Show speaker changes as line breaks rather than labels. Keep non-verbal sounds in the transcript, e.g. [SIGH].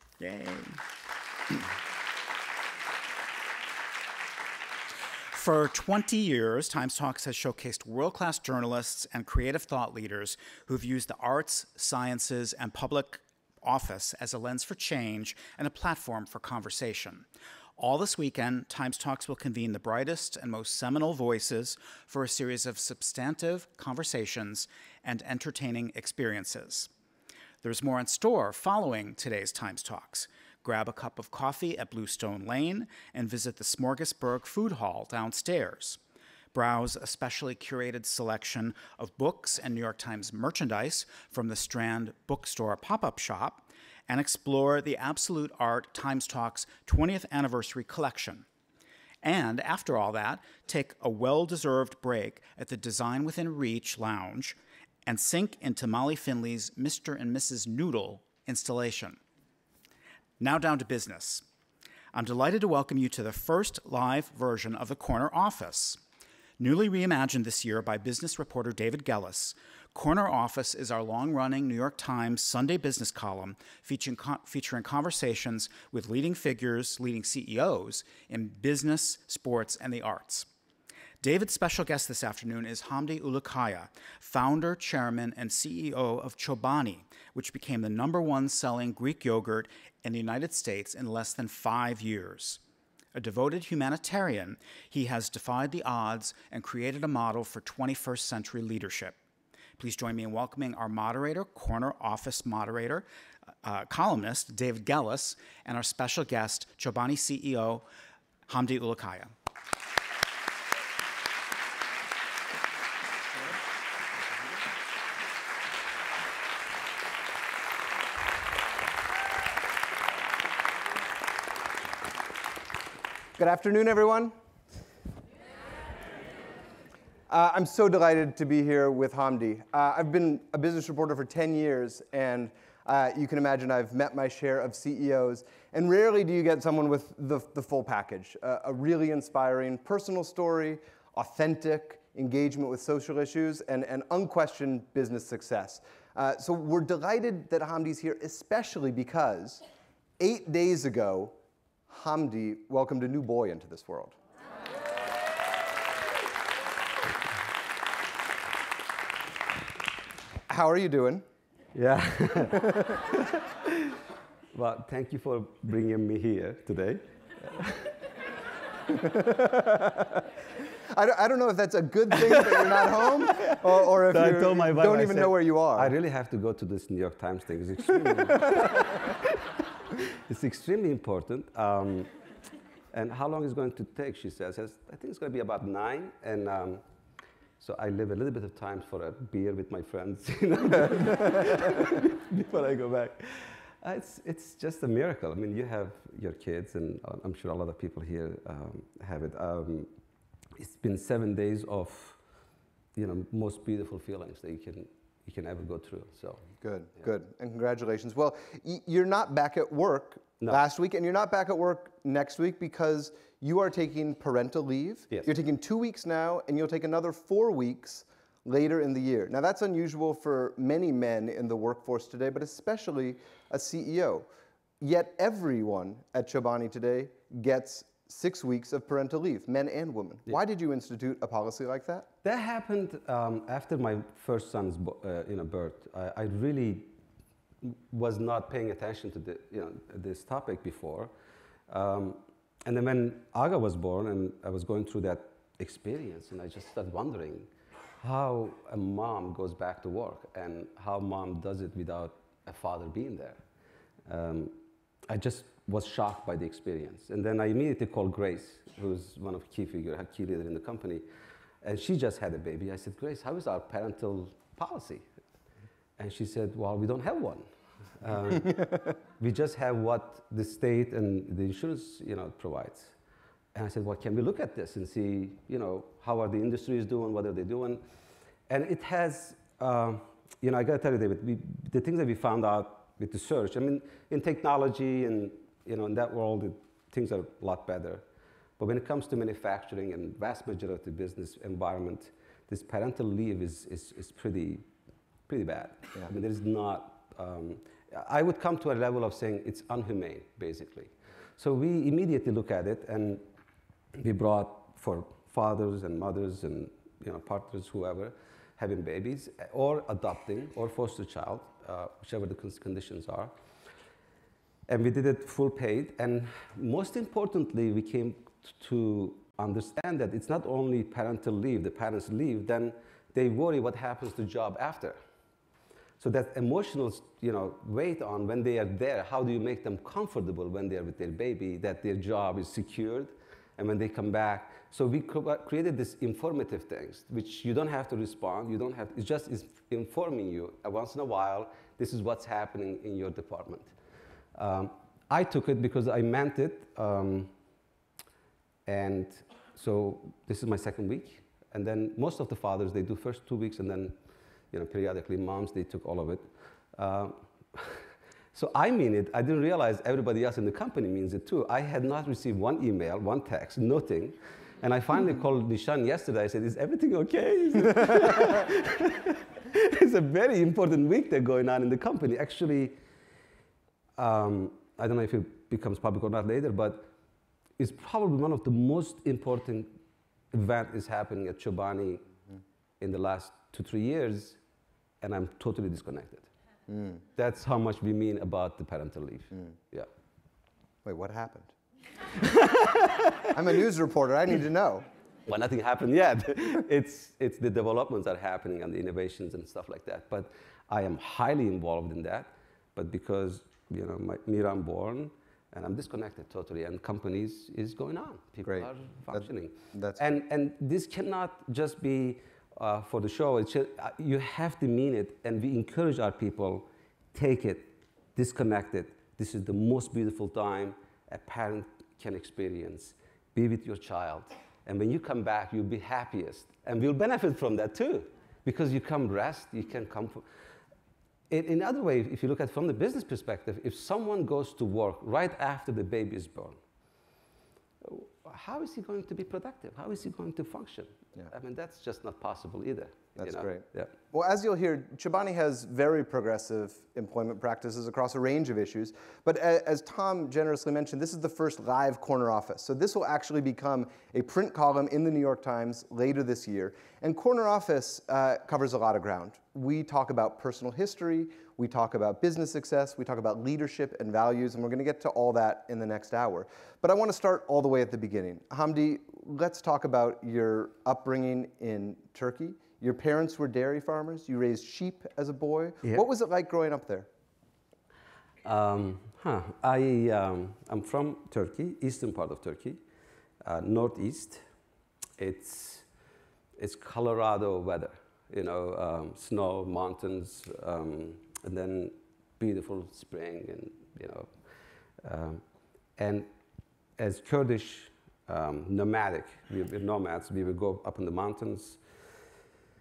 Yay. For 20 years, Times Talks has showcased world class journalists and creative thought leaders who've used the arts, sciences, and public office as a lens for change and a platform for conversation. All this weekend, Times Talks will convene the brightest and most seminal voices for a series of substantive conversations and entertaining experiences. There's more in store following today's Times Talks. Grab a cup of coffee at Bluestone Lane and visit the Smorgasburg Food Hall downstairs. Browse a specially curated selection of books and New York Times merchandise from the Strand Bookstore pop up shop and explore the Absolut Art Times Talks 20th Anniversary Collection. And after all that, take a well deserved break at the Design Within Reach Lounge and sink into Molly Finley's Mr. and Mrs. Noodle installation. Now down to business. I'm delighted to welcome you to the first live version of the Corner Office. Newly reimagined this year by business reporter David Gelles, Corner Office is our long running New York Times Sunday business column featuring, featuring conversations with leading figures, leading CEOs in business, sports, and the arts. David's special guest this afternoon is Hamdi Ulukaya, founder, chairman, and CEO of Chobani, which became the number one selling Greek yogurt in the United States in less than five years. A devoted humanitarian, he has defied the odds and created a model for 21st century leadership. Please join me in welcoming our moderator, corner office moderator, uh, columnist David Gelles, and our special guest, Chobani CEO Hamdi Ulukaya.
Good afternoon, everyone. Uh, I'm so delighted to be here with Hamdi. Uh, I've been a business reporter for 10 years, and uh, you can imagine I've met my share of CEOs, and rarely do you get someone with the, the full package. a really inspiring personal story, authentic engagement with social issues, and, and unquestioned business success. Uh, so we're delighted that Hamdi's here, especially because eight days ago, Hamdi welcomed a new boy into this world. How are you doing?
Yeah. [LAUGHS] well, thank you for bringing me here today.
I, don't, I don't know if that's a good thing that you're not home or, or if so you don't even said, know where you are.
I really have to go to this New York Times thing. It's extremely, [LAUGHS] it's extremely important. Um, and how long is it going to take, she says. I think it's going to be about nine. And um, so I live a little bit of time for a beer with my friends [LAUGHS] you know, [LAUGHS] before I go back. Uh, it's, it's just a miracle. I mean, you have your kids, and I'm sure a lot of people here um, have it. Um, it's been seven days of, you know, most beautiful feelings that you can you can ever go through. So
good, yeah. good, and congratulations. Well, you're not back at work no. last week, and you're not back at work next week because you are taking parental leave.
Yes.
You're taking two weeks now, and you'll take another four weeks later in the year. Now, that's unusual for many men in the workforce today, but especially a CEO. Yet everyone at Chobani today gets six weeks of parental leave, men and women. Yeah. Why did you institute a policy like that?
That happened um, after my first son's uh, you know, birth. I, I, really was not paying attention to the, you know, this topic before. Um, and then when Aga was born and I was going through that experience and I just started wondering how a mom goes back to work and how mom does it without a father being there. Um, I just was shocked by the experience. And then I immediately called Grace, who's one of key figure, a key leader in the company. And she just had a baby. I said, Grace, how is our parental policy? And she said, well, we don't have one. Um, [LAUGHS] we just have what the state and the insurance, you know, provides. And I said, well, can we look at this and see, you know, how are the industries doing, what are they doing? And it has, uh, you know, I got to tell you, David, we, the things that we found out with the search, I mean, in technology and, you know, in that world, it, things are a lot better. But when it comes to manufacturing and vast majority of the business environment, this parental leave is, is, is pretty, pretty bad.
Yeah.
I mean, there is not, um, I would come to a level of saying it's unhumane, basically. So we immediately look at it and we brought for fathers and mothers and you know, partners, whoever, having babies or adopting or foster child, uh, whichever the conditions are. And we did it full paid. And most importantly, we came to understand that it's not only parental leave, the parents leave, then they worry what happens to job after. So that emotional you know, weight on when they are there, how do you make them comfortable when they're with their baby, that their job is secured, and when they come back. So we created this informative things, which you don't have to respond, you don't have, it's just is informing you uh, once in a while, this is what's happening in your department. Um, I took it because I meant it, um, and so this is my second week. And then most of the fathers, they do first two weeks, and then you know, periodically moms, they took all of it. Uh, [LAUGHS] so I mean it. I didn't realize everybody else in the company means it too. I had not received one email, one text, nothing. And I finally mm. called Nishan yesterday. I said, is everything okay? [LAUGHS] it's a very important week that's going on in the company. Actually, um, I don't know if it becomes public or not later, but it's probably one of the most important event is happening at Chobani mm-hmm. in the last two, three years, and I'm totally disconnected. Mm. That's how much we mean about the parental leave. Mm. Yeah.
Wait, what happened? [LAUGHS] I'm a news reporter. I need to know.
Well, nothing happened yet. [LAUGHS] it's, it's the developments that are happening and the innovations and stuff like that. But I am highly involved in that. But because you know, my, Miram born, and I'm disconnected totally. And companies is going on. People
Great.
are functioning.
That, that's
and and this cannot just be uh, for the show. Should, uh, you have to mean it, and we encourage our people take it, disconnect it. This is the most beautiful time a parent can experience. Be with your child, and when you come back, you'll be happiest, and we'll benefit from that too, because you come rest, you can come. For, in, in other way, if you look at from the business perspective, if someone goes to work right after the baby is born, how is he going to be productive? How is he going to function? Yeah. I mean, that's just not possible either.
That's
you know?
great.
Yeah.
Well, as you'll hear, Chobani has very progressive employment practices across a range of issues. But as Tom generously mentioned, this is the first live corner office. So this will actually become a print column in the New York Times later this year. And corner office uh, covers a lot of ground. We talk about personal history, we talk about business success, we talk about leadership and values, and we're going to get to all that in the next hour. But I want to start all the way at the beginning. Hamdi, let's talk about your upbringing in Turkey. Your parents were dairy farmers. You raised sheep as a boy. Yep. What was it like growing up there?
Um, huh. I, um, I'm from Turkey, eastern part of Turkey, uh, northeast. It's, it's Colorado weather, you know, um, snow, mountains, um, and then beautiful spring, and you know, um, and as Kurdish um, nomadic, we were nomads. We would go up in the mountains